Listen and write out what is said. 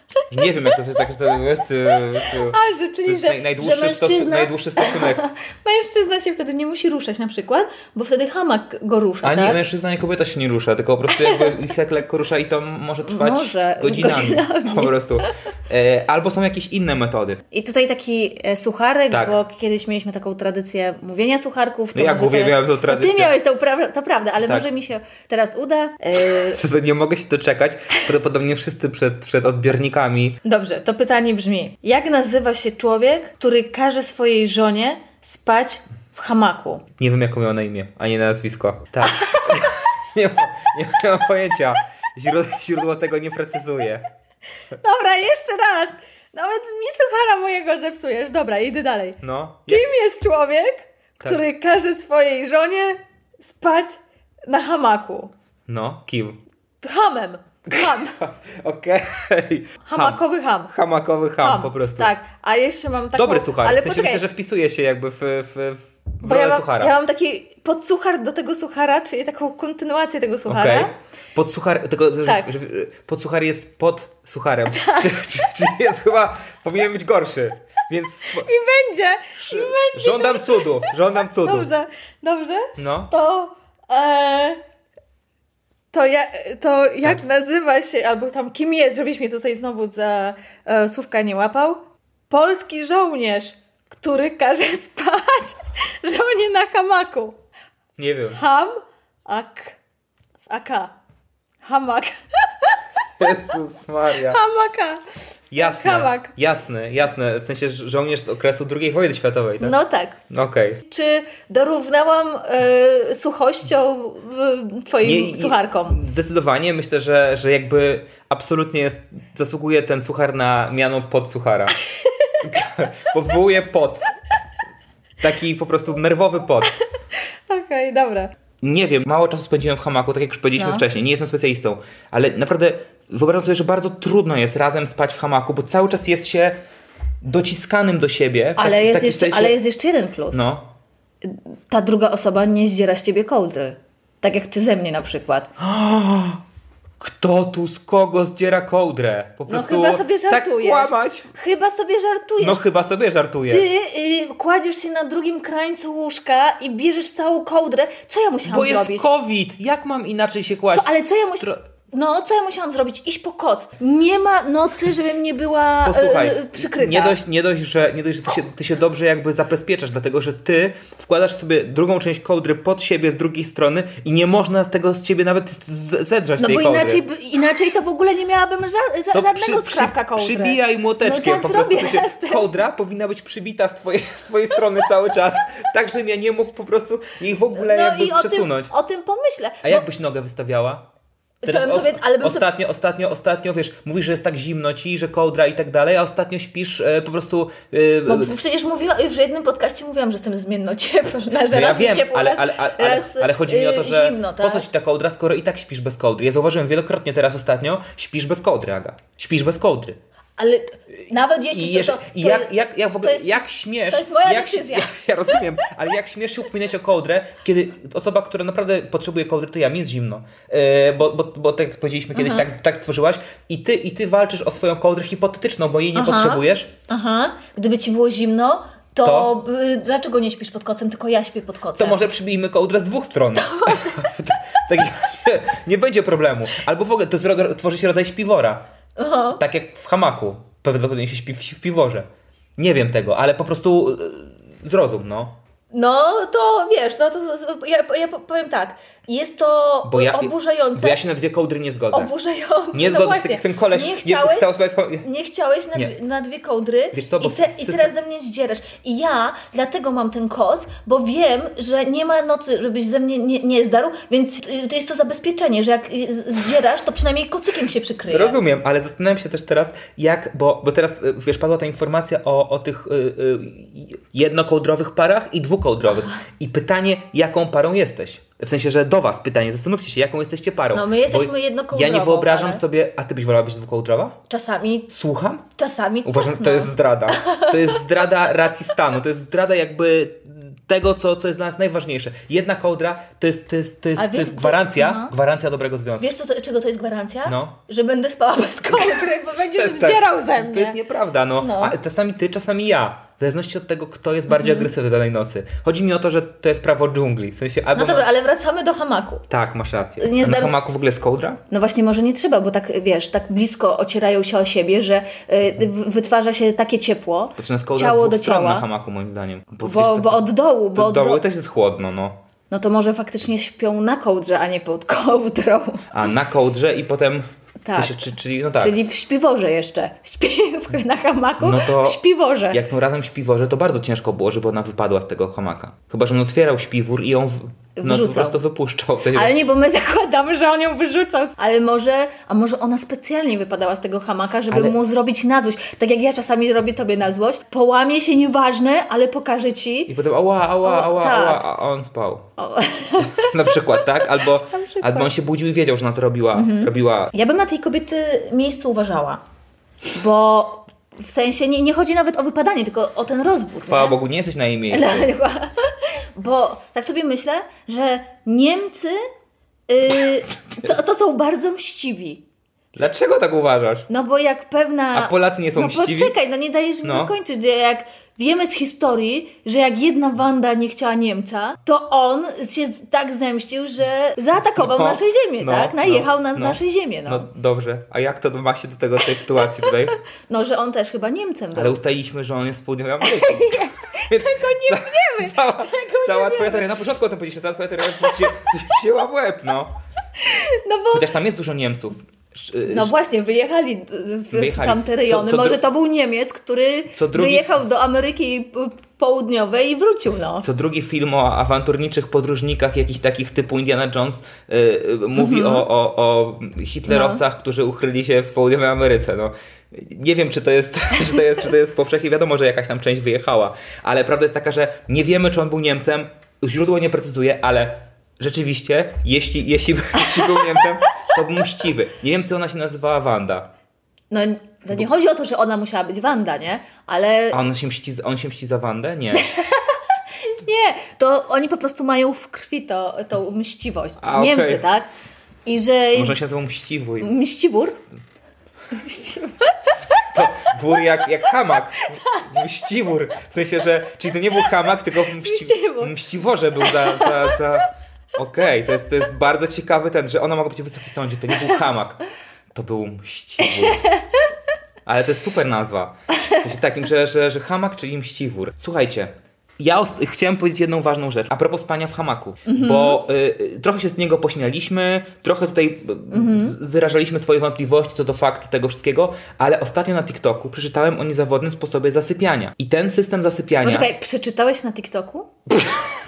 Nie wiem, jak to jest tak, że to jest... y, y, A, że to czyli, jest że, naj, najdłuższy, że stosu- mężczyzna, najdłuższy stosunek. mężczyzna się wtedy nie musi ruszać na przykład, bo wtedy hamak go rusza, Ani tak? mężczyzna, ani kobieta się nie rusza, tylko po prostu jakby ich tak lekko rusza i to może trwać Może, godzinami, godzinami. Po prostu. E, albo są jakieś inne metody. I tutaj taki e, sucharek, Tak. bo kiedyś mieliśmy taką tradycję mówienia sucharków. to Ja może głównie teraz- miałem tą No tradycję. Ty miałeś tą, pra- to prawda, ale Tak. może mi się teraz uda. E, Co, Nie mogę się doczekać. Prawdopodobnie wszyscy przed, przed odbiornikami. Dobrze, to pytanie brzmi: jak nazywa się człowiek, który każe swojej żonie spać w hamaku? Nie wiem, jaką miała na imię, ani na nazwisko. Tak. nie, ma, nie mam pojęcia. Źródło, źródło tego nie precyzuje. Dobra, jeszcze raz! Nawet mi suchara mojego zepsujesz. Dobra, idę dalej. No. Kim jest człowiek, Tak. który każe swojej żonie spać na hamaku? No, kim? Hamem. Ham. Okej. Ham. Hamakowy ham. Hamakowy ham, po prostu. Tak, a jeszcze mam taką... Dobry, słuchaj. Ale w sensie poczekaj, myślę, że wpisuje się jakby w, w, w w Bo ja rolę mam, suchara. ja mam taki podsuchar do tego suchara, czyli taką kontynuację tego suchara. Okej. Pod suchar, tylko, że, Tak. że, e, pod suchar jest pod sucharem. Czyli czyli jest chyba, powinien być gorszy. Więc I będzie! I będzie! żądam cudu, żądam cudu. Dobrze, dobrze. No. To. E, to, ja, to jak Tak. nazywa się, albo tam kim jest, żebyś mnie tutaj znowu za e, słówka nie łapał? Polski żołnierz, który każe spać żonie na hamaku. Nie wiem. Ham, ak, z AK. Hamak, Jezus Maria. hamaka. Tak. Jasne, Hamak. jasne, jasne. W sensie żo- żołnierz z okresu II wojny światowej, tak? No tak. Okej. Czy dorównałam e, suchością e, twoim Nie, sucharkom? Zdecydowanie myślę, że, że jakby absolutnie jest, zasługuje ten suchar na miano pod suchara. Powołuje pot. Taki po prostu nerwowy pot. Okej, dobra. Nie wiem, mało czasu spędziłem w hamaku, tak jak już powiedzieliśmy No. wcześniej, nie jestem specjalistą, ale naprawdę wyobrażam sobie, że bardzo trudno jest razem spać w hamaku, bo cały czas jest się dociskanym do siebie. Tak, w taki- Ale w jest, takim jeszcze, sensie- ale jest jeszcze jeden plus. No. Ta druga osoba nie zdziera z ciebie kołdry. Tak jak ty ze mnie na przykład. Kto tu z kogo zdziera kołdrę? Po prostu No chyba sobie tak żartujesz. kłamać. Chyba sobie żartujesz. No chyba sobie żartuję. Ty y, kładziesz się na drugim krańcu łóżka i bierzesz całą kołdrę. Co ja musiałam Bo jest zrobić? COVID! Jak mam inaczej się kłaść? Co, ale co ja musiałam... Stro- No, co ja musiałam zrobić? Iść po koc. Nie ma nocy, żebym nie była Posłuchaj, y, y, przykryta. nie dość, nie dość, że, nie dość, że ty, się, ty się dobrze jakby zabezpieczasz, dlatego że ty wkładasz sobie drugą część kołdry pod siebie z drugiej strony i nie można tego z ciebie nawet z- zedrzać No tej bo kołdry. inaczej, by- inaczej to w ogóle nie miałabym ża- ża- To żadnego przy- skrawka przy- kołdry. Przybijaj młoteczkiem. No tak po prostu zrobię to się, teraz. kołdra powinna być przybita z twojej, z twojej strony cały czas, tak żebym ja nie mógł po prostu jej w ogóle No jakby i o tym, przesunąć. o tym pomyślę. A jak byś nogę wystawiała? To bym sobie- ale bym sobie- ostatnio, ostatnio, ostatnio, wiesz, mówisz, że jest tak zimno ci, że kołdra i tak dalej, a ostatnio śpisz e, po prostu... E, Bo przecież mówiła, już w jednym podcaście mówiłam, że jestem zmienno cieplna, że no ja raz mi wiem, ciepło, ale, raz, ale, ale, ale, raz, ale chodzi mi o to, y, że zimno, po tak? co ci ta kołdra, skoro i tak śpisz bez kołdry? Ja zauważyłem wielokrotnie teraz ostatnio, śpisz bez kołdry, Aga. Śpisz bez kołdry. Ale nawet jeśli I, to, jeszcze, to, to, i jak, jak, jak w ogóle, to jest- jak śmiesz... to jest moja jak, się- decyzja. Ja, ja rozumiem, ale jak śmiesz się upominać o kołdrę, kiedy osoba, która naprawdę potrzebuje kołdry, to ja, mi jest zimno. E, bo, bo, bo tak jak powiedzieliśmy kiedyś, tak, tak stworzyłaś i ty, i ty walczysz o swoją kołdrę hipotetyczną, bo jej nie Aha. potrzebujesz. Aha, gdyby ci było zimno, to, To? y, dlaczego nie śpisz pod kocem, tylko ja śpię pod kocem? To może przybijmy kołdrę z dwóch stron. tak, nie, nie będzie problemu. Albo w ogóle to zro- tworzy się rodzaj śpiwora. Aha. Tak jak w hamaku. Prawdopodobnie się śpi w, w piworze. Nie wiem tego, ale po prostu e, zrozum, no. No to wiesz, no to z- z- ja, ja powiem tak, jest to Bo ja, oburzające. Bo ja się na dwie kołdry nie zgodzę. Oburzające. nie no zgodzę się, tak właśnie. jak ten koleś. Nie chciałeś, chciał sobie spo- Nie chciałeś na, Nie. Dwie, na dwie kołdry Wiesz co, bo i, te, i system- teraz ze mnie zdzierasz. I ja dlatego mam ten koc, bo wiem, że nie ma nocy, żebyś ze mnie nie, nie zdarł, więc y, to jest to zabezpieczenie, że jak y, z- zdzierasz, to przynajmniej kocykiem się przykryje. Rozumiem, ale zastanawiam się też teraz, jak, bo, bo teraz y, wiesz, padła ta informacja o, o tych y, y, jednokołdrowych parach i dwukołdrowych. I pytanie, jaką parą jesteś? W sensie, że do was pytanie, zastanówcie się, jaką jesteście parą. No, my jesteśmy Bo jednokołdrową, Ja nie wyobrażam ale- sobie, a ty byś wolała być dwukołdrowa? Czasami, Słucham? czasami Uważam, tak, że to no. jest zdrada. To jest zdrada racji stanu, to jest zdrada jakby tego, co, co jest dla nas najważniejsze. Jedna kołdra to jest, to jest, to jest, A to wiesz, jest to- gwarancja, aha. gwarancja dobrego związku. Wiesz, co, to, czego to jest gwarancja? No. Że będę spała bez kołdry, bo będziesz Tak. zdzierał ze To jest mnie. nieprawda, no. No. Mhm. A czasami ty, czasami ja. W zależności od tego, kto jest bardziej agresywny danej nocy. Chodzi mi o to, że to jest prawo dżungli. W sensie albo No dobra, ma- ale wracamy do hamaku. Tak, masz rację. Nie A na zdar- hamaku w ogóle jest kołdra? No właśnie, może nie trzeba, bo tak wiesz, tak blisko ocierają się o siebie, że y, w- wytwarza się takie ciepło. Znaczy na kołdra ciało z do dwóch stron na ciała. hamaku moim zdaniem. Bo, bo od dołu, bo do, od dołu. dołu też jest chłodno, no. No to może faktycznie śpią na kołdrze, a nie pod kołdrą. A na kołdrze i potem... Tak. W sensie, czy, czyli, no tak. Czyli w śpiworze jeszcze. Śpi na hamaku No to- w śpiworze. Jak są razem w śpiworze, to bardzo ciężko było, żeby ona wypadła z tego hamaka. Chyba, że on otwierał śpiwór i ją w... no, to po Wrzucał. prostu wypuszczał. W sensie, Ale nie, bo my zakładamy, że on ją wyrzucał. Ale może, a może ona specjalnie wypadała z tego hamaka, żeby Ale- mu zrobić na złość. Tak jak ja czasami robię tobie na złość. Połamie się, nieważne, ale pokażę ci. I potem ała, Ała, ała, ała, tak. ała, a on spał. Na przykład, tak? Albo, przykład. Mhm. albo on się budził i wiedział, że ona to robiła. robiła. Ja bym na tej kobiety miejscu uważała. Bo w sensie nie, nie chodzi nawet o wypadanie, tylko o ten rozwód. Chwała nie? Bogu, nie jesteś na jej miejscu. Dla- Bo tak sobie myślę, że Niemcy yy, to, to są bardzo mściwi. Dlaczego tak uważasz? No bo jak pewna. A Polacy nie są no mściwi? poczekaj, no nie dajesz mi No. dokończyć, że jak wiemy z historii, że jak jedna Wanda nie chciała Niemca, to on się tak zemścił, że zaatakował No, nasze ziemię, no, tak? Najechał no, na no. nasze ziemię. No. No No. dobrze, a jak to ma się do tego tej sytuacji tutaj? No, że on też chyba Niemcem był. Ale ustaliliśmy, że on jest z południowej Ameryki. Tego nie wiemy. Cała, cała twoja teoria, na początku o tym powiedzieliśmy, cała twoja teoria się, się wzięła w łeb, no. No bo. Chociaż tam jest dużo Niemców. Sz- y, No sz- właśnie, wyjechali d- w Wyjechali. tamte rejony. Co- co Może dru- to był Niemiec, który Co drugi- wyjechał do Ameryki p- Południowej i wrócił, no. Co drugi film o awanturniczych podróżnikach, jakichś takich typu Indiana Jones, y, y, mówi o, o, o hitlerowcach, którzy ukryli się w południowej Ameryce. No. Nie wiem, czy to, jest, czy, to jest, czy to jest powszechnie wiadomo, że jakaś tam część wyjechała, ale prawda jest taka, że nie wiemy, czy on był Niemcem, źródło nie precyzuje, ale rzeczywiście, jeśli, jeśli, jeśli był Niemcem, to był mściwy. Nie wiem, co ona się nazywała Wanda. No, no nie chodzi o to, że ona musiała być Wanda, nie? Ale A on się mści, on się mści za Wandę? Nie. Nie, to oni po prostu mają w krwi to, tą mściwość. A, Niemcy, okej. tak? I że Może się nazywał mściwy. mściwór, To wór jak, jak hamak. Mściwór. W sensie, że. Czyli to nie był hamak, tylko mści, Mściwór. mściworze był za. za, za... Okej, to, jest, to jest bardzo ciekawy ten, że ona mogła być w wysokim sądzie. To nie był hamak. To był mściwór. Ale to jest super nazwa. W sensie takim, że, że, że hamak, czyli mściwór. Słuchajcie. Ja os- chciałem powiedzieć jedną ważną rzecz a propos spania w hamaku, bo y, y, trochę się z niego pośmialiśmy, trochę tutaj y, z- wyrażaliśmy swoje wątpliwości co do faktu tego wszystkiego, ale ostatnio na TikToku przeczytałem o niezawodnym sposobie zasypiania. I ten system zasypiania. poczekaj, przeczytałeś na TikToku?